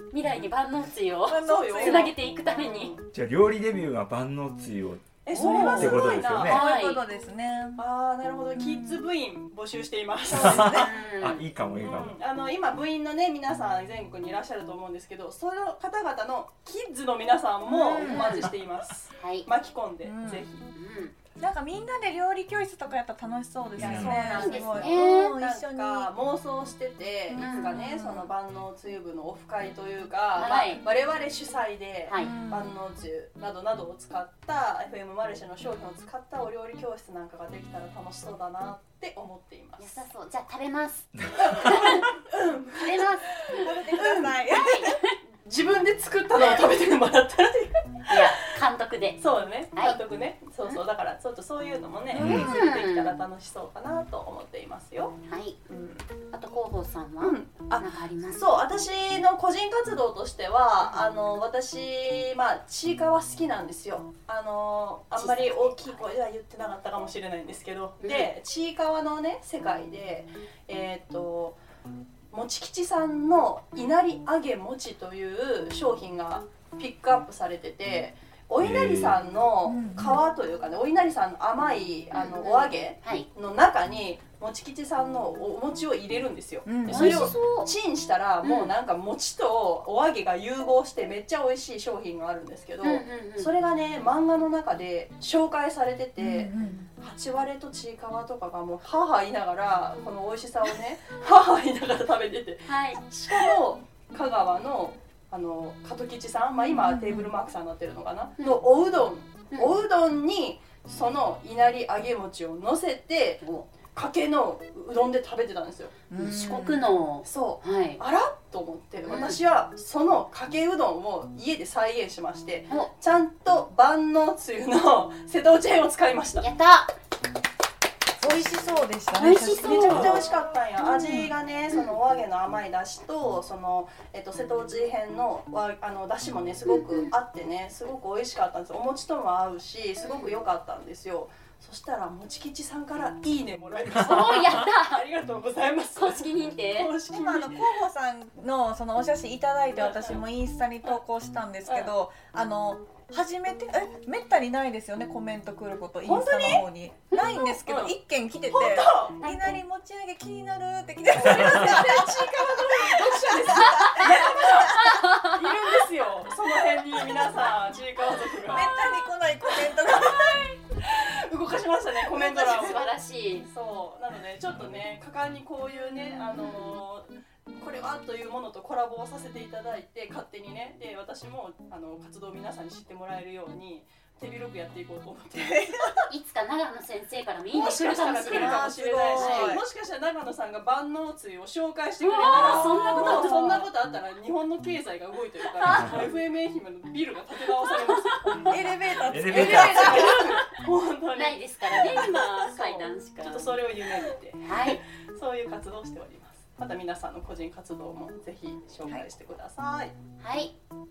未来に万能つゆを万そ能うよつつゆなげていくためにじゃあ料理デビューが万能つゆをえそれはすごいな、ってことですよねあそういうことですね、あーなるほどキッズ部員募集しています、そうですねあいいかもういいかも、ん、あの今部員のね皆さん全国にいらっしゃると思うんですけどその方々のキッズの皆さんもお待ちしています、はい、巻き込んで、うんぜうん なんかみんなで料理教室とかやったら楽しそうですよね。いやそうなんですねごいうんひ一なん緒に。か妄想してていうんつかねその万能つゆ部のオフ会というか、はいまあ、我々主催で、はい万能つゆなどなどを使った FM マルシェの商品を使ったお料理教室なんかができたら楽しそうだなって思っていま良すさそうじゃあ食べます食べます食べてください。 自分で作ったのを食べてもらったらいいいや監督で そうだねはい監督ね、そうそうだからちょっとそういうのもね、ううんん、できたら楽しそうかなと思っていますよ、はいうんあと広報さんはうんあなんかありますそう私の個人活動としてはあの私まあちいかわ好きなんですよあのあんまり大きい声では言ってなかったかもしれないんですけどでちいかわのね世界でえーっともち吉さんのいなり揚げもちという商品がピックアップされててお稲荷さんの皮というかねお稲荷さんの甘いあのお揚げはいの中にもち吉さんのお餅を入れるんですよ。うんでそ美味れしをそうチンしたらもうなんか餅とお揚げが融合してめっちゃ美味しい商品があるんですけど、うんうんうんそれがね漫画の中で紹介されてて、うん八割とちいかわとかがもう母言いながらこの美味しさをね 母言いながら食べててはいしかも香川のあの加藤吉さん、まあ、今はテーブルマークさんになってるのかな、うんのおうどん、うんおうどんにそのいなり揚げ餅をのせておかけのうどんで食べてたんですようん四国の、そはい、あらと思ってうん私はそのかけうどんを家で再現しましておちゃんと万能つゆの 瀬戸内編を使いましたやった美味しそうでしたね。美味しそうめちゃくちゃ美味しかったんうんや味がねそのお揚げの甘いだしとその、えっと、瀬戸内編のわあのだしもねすごく合ってねすごく美味しかったんですお餅とも合うしすごく良かったんですよそしたらもち吉さんから「いいね」もらいましたおやった ありがとうございます公式認定公式今あの候補さんのそのお写真いただいて私もインスタに投稿したんですけど、あの初めてえめったにないですよねコメント来ることインスタの方にないんですけうどん一件来てて本当「いきなり持ち上げ気になる」って来 てたんですよいるんですよその辺に皆さんちいかわ族めっがたに来ないコメントが動かしましたねコメント欄を素晴らしいそうなのでちょっとね果敢にこういうねあのーこれはというものとコラボをさせていただいて勝手にねで私もあの活動を皆さんに知ってもらえるように手広くやっていこうと思っていつか長野先生から見にも来しるかしたからも来しるれかなもいしれないすごいしもしかしたら長野さんが万能つゆを紹介してうくわれたーらそんなことあもるうそんなことあったら日本の経済が動いてるから FM 愛媛のビルが建て直されますエレベーターつエレベーターよ本当にないですからね今そう階段しかちょっとそれを夢見てはいそういう活動をしております。また皆さんの個人活動もぜひ紹介してください。はい。